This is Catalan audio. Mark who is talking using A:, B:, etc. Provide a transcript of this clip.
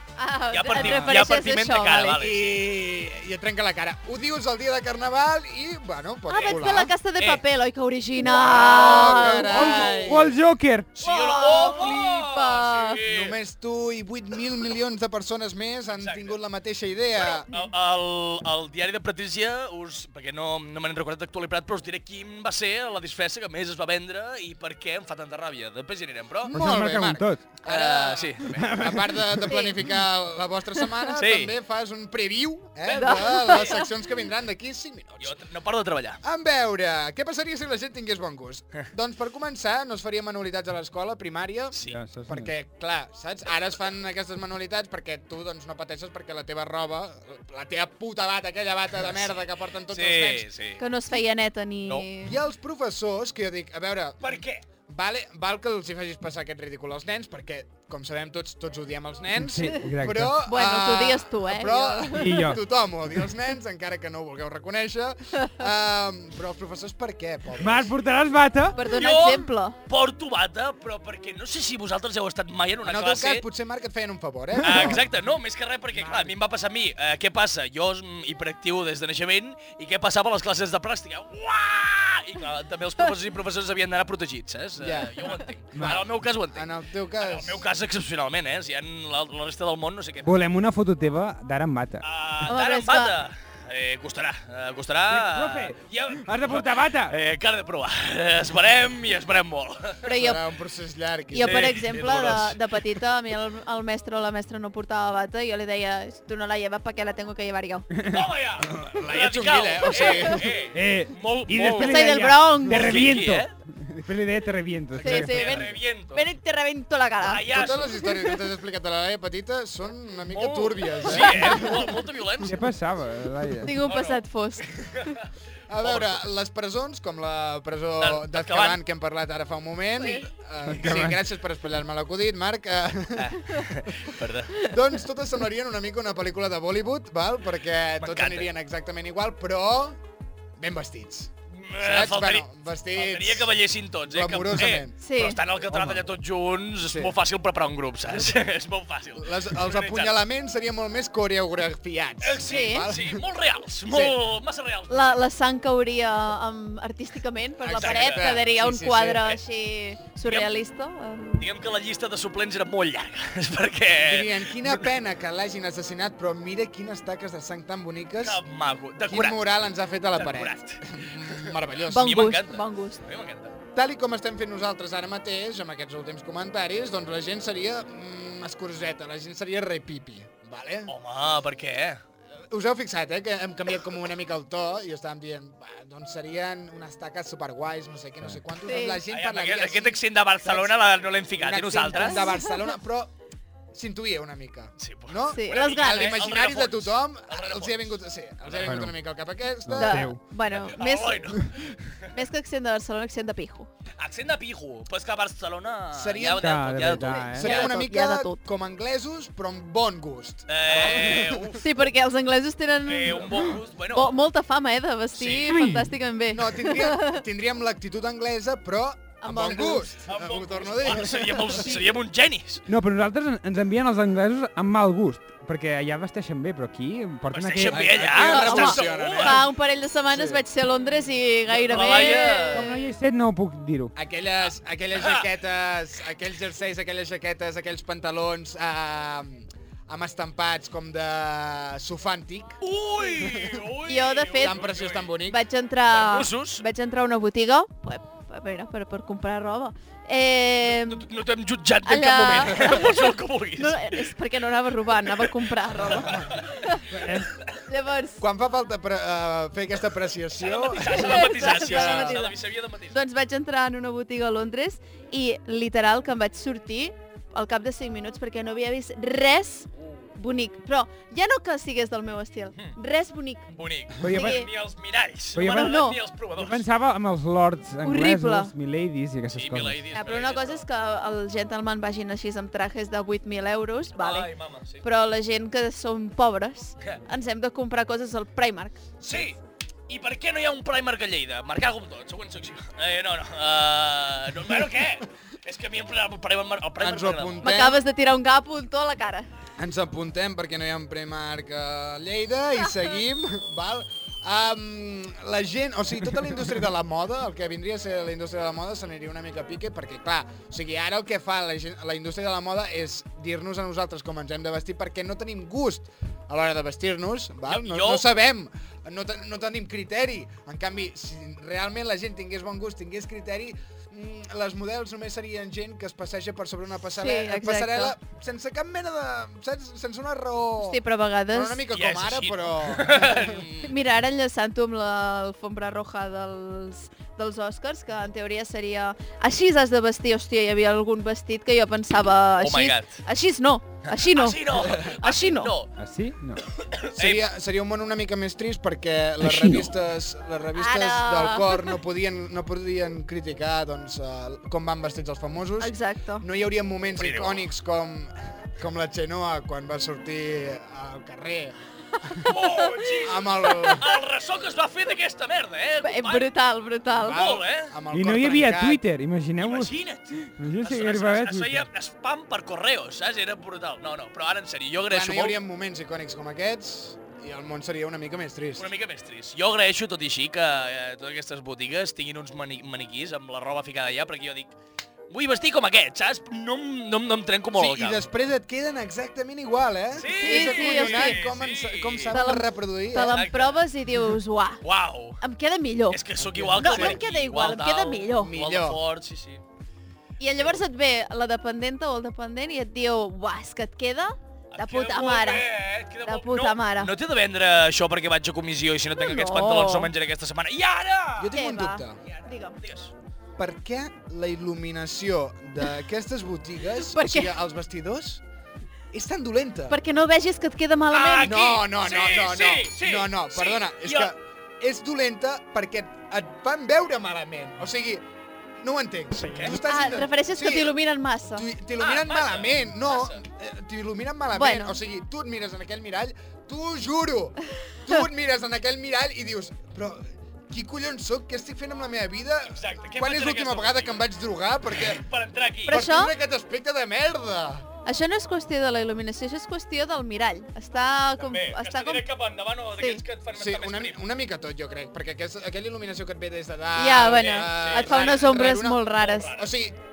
A: Ah,
B: Hi ha
A: et
B: partim- hi ha
A: refereixes a
B: partiment de
A: això,
B: cara, vale.
C: i, i et trenca la cara. Ho dius el dia de Carnaval i, bueno, pot
A: Ah, vaig
C: colar.
A: fer la Casa de
B: Eh.
A: Papel, oi, que
C: Ah,
A: original!
C: carai.
D: O el Joker!
B: Sí, o no?
A: Oh,
B: Oh,
A: flipa.
B: sí.
C: Només tu i 8.000 milions de persones més han
B: Exacte.
C: tingut la mateixa idea.
B: El, el, el diari de Patrícia, us, perquè no, no me n'he recordat d'actualitat, però us diré quin va ser la disfressa que més es va vendre i per què em fa tanta ràbia. Després hi anirem, però...
D: Però això
C: Molt
D: es
C: bé,
D: marca un
C: Marc.
D: tot.
B: Ara, sí.
C: A part de, de planificar la vostra setmana,
B: Sí.
C: també fas un preview eh, de les seccions que vindran d'aquí 5 minuts.
B: Jo no paro de treballar.
C: A veure, què passaria si la gent tingués bon gust? doncs per començar, no es faria manualitats a l'escola primària,
B: Sí.
D: Ja, això és
C: perquè, clar, saps? Ara es fan aquestes manualitats perquè tu doncs, no pateixes perquè la teva roba, la teva puta bata, aquella bata de merda que porten tots els
B: Sí,
C: nens,
B: sí.
A: Que no es feia neta ni...
B: No.
C: hi ha els professors que jo dic, a veure,
B: Per què?
C: Vale, val que els hi facis passar aquest ridícul als nens, perquè, com sabem, tots tots odiem els nens,
D: Sí, exacte.
C: però...
A: Bueno,
C: eh,
A: t'odies tu, eh,
C: Però
D: jo. I jo.
C: tothom odia els nens, encara que no ho vulgueu reconèixer. Um, però els professors per què, pobres?
D: Marc, portaràs bata?
A: Per donar
B: Jo
A: exemple.
B: porto bata, però perquè no sé si vosaltres heu estat mai en una
C: en el teu
B: classe...
C: cas, potser, Marc, et feien un favor, eh?
B: Ah, exacte, no, més que res, perquè clar, a mi em va passar a mi. Eh, què passa? Jo mm, hiperactiu des de naixement i què passava a les classes de pràctica? Uah! I clar, també els professors i professores havien d'anar protegits, saps? Eh,
C: Ja.
B: Jo ho entenc. En el meu cas ho entenc.
C: En el teu
B: En
C: cas...
B: el meu cas, excepcionalment, eh? Si hi ha la, la resta del món, no sé què. Uh,
D: Volem una foto teva d'ara amb bata.
B: D'ara
A: Home, però
B: en
A: és que-
B: bata. Eh, costarà, eh, costarà...
D: Sí, profe, has de portar bata.
B: Eh, que de provar. Eh, esperem i esperem molt.
A: Però jo,
C: Serà un procés llarg. i
A: jo per
B: Sí,
A: exemple, de,
B: dolorós.
A: de petita, a mi el, el mestre o la mestra no portava bata i jo li deia, tu no la llevas perquè la tengo que llevar yo.
B: Toma ja!
C: La Ia Chunguila, eh? O sigui-
B: eh, eh,
D: Eh,
B: molt,
D: i
B: molt. eh?
D: després li
A: Soy del
D: deia,
A: Bronx.
D: Te
B: Molt
D: reviento.
B: kinky,
D: Després li deia, te reviento.
A: Sí, sí,
B: Te
A: ven,
B: reviento.
A: ven y te revento la cara.
B: Pallasso.
C: Totes les històries que t'has explicat a la Laia petita són una mica
B: Molt-
C: túrbies, eh?
B: Oh. Sí, eh? Mol- Molta
D: Què
B: violència.
D: passava, Laia?
A: Tinc un passat fosc.
C: A veure, les presons, com la presó
B: D'Az-
C: d'Azkaban
B: d'Azkaban.
C: que hem parlat ara fa un moment, sí,
A: Sí.
C: sí gràcies per espatllar-me l'acudit, Marc, eh,
B: Perdó.
C: doncs totes semblarien una mica una pel·lícula de Bollywood, val? perquè tots
B: M'encanta.
C: anirien exactament igual, però ben vestits.
B: Eh, faltaria,
C: Bueno, vestits
B: faltaria que ballessin tots, eh? Que, eh
C: glamurosament.
A: Sí.
B: Però estan al catrat allà tots junts, és
C: Sí.
B: molt fàcil preparar un grup, saps? és molt fàcil.
C: Les, els
B: Organitzat.
C: apunyalaments serien molt més
B: Eh,
C: coreografiats.
B: Sí,
A: Sí.
B: sí, molt reals, molt, massa reals.
A: La, la sang cauria um, artísticament per
B: Exacte.
A: la paret, quedaria
C: Sí,
A: un
C: sí, sí.
A: quadre
B: Eh.
A: així surrealista. em.
B: Diguem que la llista de suplents era molt llarga, és perquè...
C: Dirien, quina pena que l'hagin assassinat, però mira quines taques de sang tan boniques.
B: Que maco,
C: Quin
B: decorat.
C: moral ens ha fet a la paret.
B: Decorat.
C: Meravellós.
A: Bon
B: mi
A: gust,
B: m'encanta.
A: bon gust.
B: A mi m'encanta.
C: tal i com estem fent nosaltres ara mateix, amb aquests últims comentaris, doncs la gent seria mm, escorseta, la gent seria repipi, vale?
B: Home, per què?
C: Us heu fixat, eh, que hem canviat com una mica el to i estàvem dient, "Va, doncs serien unes taques superguais, no sé què, no sé quantos,
A: Sí.
C: doncs la gent
B: Ai, amb
C: parlaria
B: aquest,
C: així.
B: aquest accent de Barcelona la, no l'hem
C: un
B: ficat, i
C: accent
B: nosaltres?
C: de Barcelona, però s'intuïa una mica.
B: Sí, però-
C: No?
A: Sí,
B: Una
A: les
B: mica,
A: ganes.
C: A
B: eh?
C: l'imaginari de
B: El rerefons.
C: tothom
B: El
C: els
B: rerefons.
C: hi ha vingut, sí, els hi ha vingut
D: Bueno.
C: una mica el cap aquesta.
D: De- Déu.
A: Bueno,
B: Ah,
A: més,
B: bueno.
A: més que accent de Barcelona, accent de pijo.
B: Accent de pijo, però és que a Barcelona...
C: Seria-
B: hi ha de tot,
D: Clar, de
B: hi ha de tot.
D: veritat,
A: Hi
D: eh?
A: ha
C: Seria
A: de
C: una
A: tot,
C: mica
A: hi ha de tot.
C: com anglesos, però amb bon gust.
B: Eh, uf,
A: Sí, perquè els anglesos tenen
B: eh, un bon gust. Bueno,
A: bo, molta fama, eh, de vestir
B: Sí.
A: fantàsticament bé.
C: No, tindríem, tindríem l'actitud anglesa, però amb, bon
A: bon
C: gust.
B: amb bon
C: Ho torno a
B: gust.
C: dir.
B: Bueno, seríem, els, seríem uns genis.
D: No, però nosaltres en- ens envien els anglesos amb mal gust, perquè allà vesteixen bé, però aquí porten
B: Vesteixen
D: aquest...
B: bé allà,
C: Aquí
B: ah,
C: ens
B: estem
C: revolucionen,
B: segurs.
C: eh?
A: Fa un parell de setmanes sí. vaig ser a Londres i gairebé...
B: vaja.
D: Com no hi he estat, no ho puc dir-ho.
C: Aquelles, aquelles jaquetes, aquells jerseis, aquelles jaquetes, aquells pantalons eh, amb estampats com de sofà antic.
B: Ui, ui.
A: Jo, de fet,
C: Tan preciós, tan bonic.
A: Vaig entrar,
B: Russos.
A: vaig entrar a una botiga pues, a veure, per, per comprar roba. Eh,
B: No, no t'hem jutjat en cap
A: Allà.
B: moment. Pots fer el que vulguis.
A: no, és perquè no anava a robar, anava a comprar roba. Llavors,
C: Quan fa falta pre eh, fer aquesta apreciació...
B: S'ha de matisar, sí, sí,
A: S'ha de
B: s'ha de-
A: matisar.
B: s'havia de matisar.
A: doncs vaig entrar en una botiga a Londres i literal que em vaig sortir al cap de 5 minuts perquè no havia vist res bonic. Però ja no que sigués del meu estil,
B: Hmm.
A: res bonic.
B: Bonic.
D: Però jo, pe-
A: Sí.
B: Ni els miralls,
D: Però jo
B: no m'han
D: pe-
B: agradat ni
A: no.
B: els
D: jo
B: provadors.
D: pensava en els lords anglesos,
A: Horrible.
D: miladies i aquestes
B: Sí,
D: coses.
B: miladies,
A: Ja, Eh, Ah, però una
B: miladies,
A: cosa és que el gentleman vagin així amb trajes de 8.000 euros, vale.
B: Ai, mama, sí.
A: però la gent que som pobres
B: Què?
A: ens hem de comprar coses al Primark.
B: Sí! I per què no hi ha un Primark a Lleida? Marcar com tot, següent secció. Eh, no, no. Uh, no bueno, què? És que a mi el Primark, el Primark, el Primark
C: Ens ho apuntem.
A: M'acabes de tirar un gap un to a la cara.
C: Ens apuntem perquè no hi ha un Primark a Lleida i seguim, val? Um, la gent, o sigui, tota la indústria de la moda, el que vindria a ser la indústria de la moda s'aniria una mica a pique perquè, clar, o sigui, ara el que fa la, gent, la indústria de la moda és dir-nos a nosaltres com ens hem de vestir perquè no tenim gust a l'hora de vestir-nos, val? No,
B: Jo-
C: no sabem, no, te, no tenim criteri. En canvi, si realment la gent tingués bon gust, tingués criteri, mm, les models només serien gent que es passeja per sobre una passarel·la,
A: exacte.
C: passarel·la sense cap mena de... Saps? Sense una
B: Oh.
C: raó...
A: Hosti, però a
C: Però
A: vegades...
C: una mica
B: Ja és
C: com ara,
B: així.
C: però...
A: Mira, ara enllaçant-ho amb l'alfombra roja dels, dels Oscars, que en teoria seria... Així has de vestir, hòstia, hi havia algun vestit que jo pensava
B: Oh my
A: així...
B: God.
A: així no, així no.
B: Així no!
A: Així no.
D: Ah, sí? No.
C: Seria, seria un món una mica més trist perquè les
D: Així no.
C: revistes, les revistes
A: Ara.
C: del cor no podien, no podien criticar doncs, eh, com van vestits els famosos.
A: Exacte.
C: No hi hauria moments
B: Primo.
C: icònics com, com la Xenoa quan va sortir al carrer
B: Oh, Jesus!
C: amb el...
B: El ressò que es va fer d'aquesta merda, eh,
A: Eh,
B: company?
A: brutal, brutal.
B: Va. Molt, eh?
C: Amb
D: I no hi havia
C: trencat.
D: Twitter, imagineu-vos.
B: Imagina't.
D: Imagina't
B: Es,
D: si hi
B: es,
D: arribava
B: es, es
D: Twitter.
B: feia spam per correos, saps? Era brutal. No, no, però ara en sèrio, jo
C: Clar, no
B: agraeixo
C: hi
B: molt...
C: hauria moments icònics com aquests i el món seria una mica més trist.
B: Una mica més trist. Jo agraeixo, tot i així, que eh, totes aquestes botigues tinguin uns mani maniquís amb la roba ficada allà, perquè jo dic, vull vestir com aquest, saps? No, em- no, em- no em trenco molt
C: Sí,
B: el
C: i
B: cap.
C: després et queden exactament igual, eh?
B: Sí,
C: és
A: sí,
C: acollonant
B: sí,
C: com, ens,
B: sí.
C: com
A: Te
C: saben
A: la-
C: reproduir.
A: Te
C: Eh?
A: l'emproves i dius, uà,
B: Uau!
A: em queda millor.
B: És que sóc igual
A: No,
B: que...
A: no em queda igual, em
B: d'alt,
A: queda millor.
B: Igual de
C: Millor.
B: fort, sí, sí.
A: I llavors et ve la dependenta o el dependent i et diu, uah, és que et queda de puta mare.
B: eh?
A: De puta
B: no,
A: mare.
B: No t'he de vendre això perquè vaig a comissió i si no tinc
A: No,
B: aquests
A: no.
B: pantalons no menjaré aquesta setmana. I ara!
C: Jo tinc
A: Què
C: un
A: va?
C: dubte.
A: Digue'm.
B: Digues.
C: Per què la il·luminació d'aquestes botigues,
A: Per
C: o sigui, els vestidors, és tan dolenta?
A: Perquè no vegis que et queda
B: Ah,
A: malament.
B: aquí.
C: No, no, no,
B: Sí,
C: no, no,
B: sí, sí,
C: no, no,
B: sí.
C: perdona, és
B: Jo-
C: que és dolenta perquè et, et van veure malament. O sigui, no ho entenc. Sí,
B: què?
A: ah, et refereixes que t'il·luminen massa.
C: T'hi- T'il·luminen
B: Ah,
C: ah,
B: passa,
C: malament, no,
B: passa.
C: eh, t'il·luminen malament,
A: Bueno.
C: bueno. o sigui, tu et mires en aquell mirall, t'ho juro, tu et mires en aquell mirall i dius, però qui collons sóc, què estic fent amb la meva vida,
B: Exacte, què
C: quan
B: faig
C: és
B: en
C: l'última
B: aquesta
C: vegada que em vaig drogar, perquè
B: Per entrar aquí.
A: Però
C: per
A: això-
C: tindre aquest aspecte de merda.
A: Això no és qüestió de la il·luminació, això és qüestió del mirall. Està com...
B: Bé,
A: està com...
B: cap endavant o d'aquells
A: Sí.
B: que et fan
C: Sí,
B: estar
C: una,
B: més prim.
C: una mica tot, jo crec, perquè aquest, aquella il·luminació que et ve des de dalt...
A: Ja, bueno,
C: eh,
A: et fa
C: rara-
A: unes ombres
C: rara, una-
A: molt rares.
C: O sigui,